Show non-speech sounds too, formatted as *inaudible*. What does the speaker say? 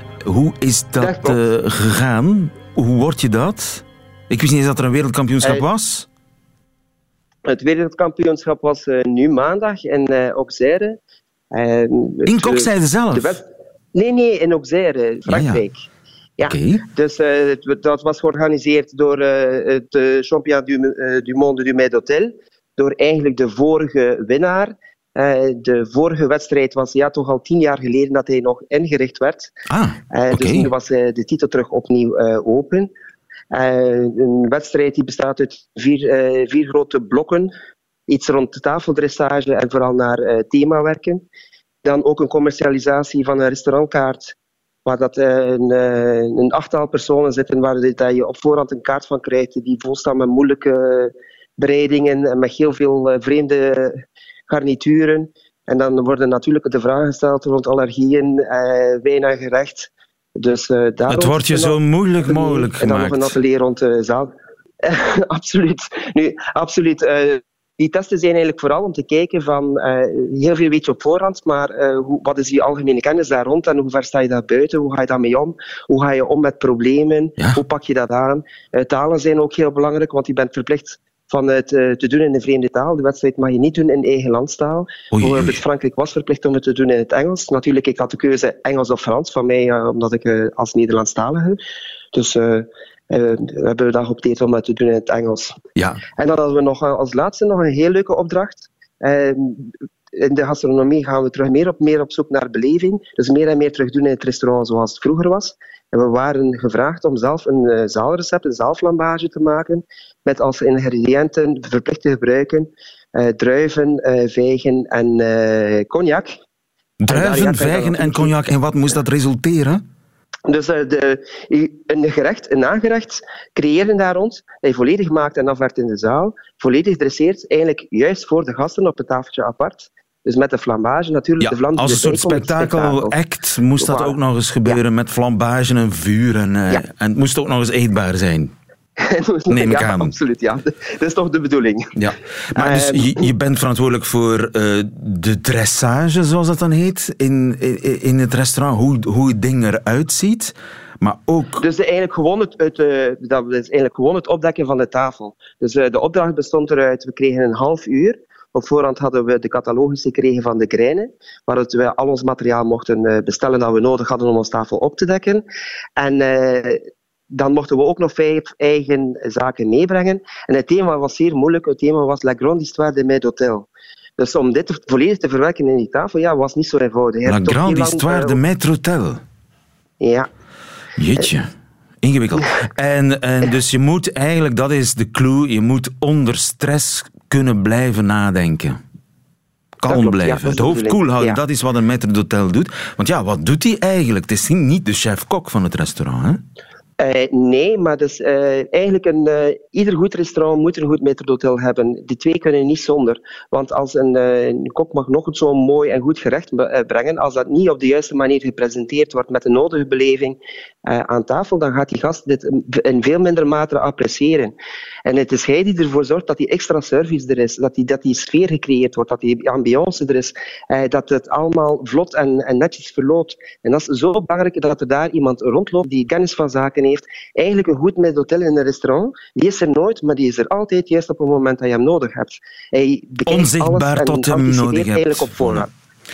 Hoe is Dat eh, gegaan? Hoe word je dat? Ik wist niet eens dat er een wereldkampioenschap Eh, was. Het wereldkampioenschap was eh, nu maandag in eh Auxerre. In Kokzijde eh, zelf? Nee, nee, in Auxerre, Frankrijk. Ja, Oké. Dus eh, het- dat was georganiseerd door eh, het eh, Championnat du, du Monde du Maître d'Hôtel. Door eigenlijk de vorige winnaar. De vorige wedstrijd was ja, toch al tien jaar geleden dat hij nog ingericht werd. Ah, oké. Dus nu was de titel terug opnieuw open. Een wedstrijd die bestaat uit vier, vier grote blokken. Iets rond de tafeldressage en vooral naar eh, themawerken. Dan ook een commercialisatie van een restaurantkaart. Waar dat, eh, een, eh, een achttal personen zitten waar je- dat je op voorhand een kaart van krijgt die vol staat met moeilijke bereidingen en met heel veel eh, vreemde garnituren. En dan worden natuurlijk de vragen gesteld rond allergieën, eh, wijn en gerecht. Dus, eh, daar Het wordt je zo moeilijk mogelijk en dan nog een gemaakt. atelier rond de zaal. *laughs* absoluut. Nu, absoluut. Die testen zijn eigenlijk vooral om te kijken van, eh, heel veel weet je op voorhand, maar eh, hoe, wat is die algemene kennis daar rond en hoe ver sta je daar buiten? Hoe ga je daarmee om? Hoe ga je om met problemen? Ja. Hoe pak je dat aan? Eh, talen zijn ook heel belangrijk, want je bent verplicht van het te doen in een vreemde taal. De wedstrijd mag je niet doen in eigen landstaal. Bijvoorbeeld. Frankrijk was verplicht om het te doen in het Engels. Natuurlijk, ik had de keuze Engels of Frans, van mij, omdat ik als Nederlandstalige. Dus we hebben dan geopteerd om dat te doen in het Engels. Ja, En dan hadden we nog eh, als laatste nog een heel leuke opdracht. Eh, in de gastronomie gaan we terug meer op, meer op zoek naar beleving. Dus meer en meer terug doen in het restaurant zoals het vroeger was. En we waren gevraagd om zelf een eh, zaalrecept, een zaalflambage te maken. Met als ingrediënten verplicht te gebruiken eh, druiven, eh, vijgen en eh, cognac. En daar- druiven, dan vijgen en cognac. En wat moest dat resulteren? Dus eh, de, een gerecht, een nagerecht creëren daar rond, dat je volledig maakt en afwerkt in de zaal, volledig dresseert, eigenlijk juist voor de gasten op het tafeltje apart. Dus met de flambage natuurlijk. Ja, de vlam die als een soort spektakel-act moest dat ook nog eens gebeuren met flambage en vuur. En, eh, Ja. en het moest ook nog eens eetbaar zijn. *laughs* Neem ik ja, aan. absoluut. Ja. *laughs* Dat is toch de bedoeling. Ja. Maar dus Ehm, je, je bent verantwoordelijk voor eh, de dressage, zoals dat dan heet, in, in, in het restaurant. Hoe, hoe het ding eruit ziet. Maar ook... Dus eigenlijk gewoon het, het, eh, dat is eigenlijk gewoon het opdekken van de tafel. Dus eh, de opdracht bestond eruit, we kregen een half uur. Op voorhand hadden we de catalogus gekregen van de Grijnen, waar we al ons materiaal mochten bestellen dat we nodig hadden om ons tafel op te dekken. En dan mochten we ook nog vijf eigen zaken meebrengen. En het thema was zeer moeilijk. Het thema was La Grande Histoire de Maître d'Hôtel. Dus om dit volledig te verwerken in die tafel, ja, was niet zo eenvoudig. La Grande lang, Histoire eh, de Maître Hotel. Ja. Jeetje. Ingewikkeld. En, en dus je moet eigenlijk, dat is de clue, je moet onder stress kunnen blijven nadenken. Kalm blijven, het hoofd koel houden, dat is wat een maître d'hôtel doet. Want ja, wat doet hij eigenlijk? Het is niet de chef-kok van het restaurant, hè? Uh, nee, maar dus, uh, eigenlijk een, uh, ieder goed restaurant moet een goed metrohotel hebben. Die twee kunnen niet zonder. Want als een, kok mag nog zo mooi en goed gerecht brengen, als dat niet op de juiste manier gepresenteerd wordt met de nodige beleving aan tafel, dan gaat die gast dit in veel minder mate appreciëren. En het is hij die ervoor zorgt dat die extra service er is, dat die, dat die sfeer gecreëerd wordt, dat die ambiance er is, dat het allemaal vlot en, en netjes verloopt. En dat is zo belangrijk dat er daar iemand rondloopt die kennis van zaken heeft. Eigenlijk een goed middelhotel in een restaurant. Die is er nooit, maar die is er altijd juist op het moment dat je hem nodig hebt. Hij Onzichtbaar tot hem nodig hebt. op voorhand.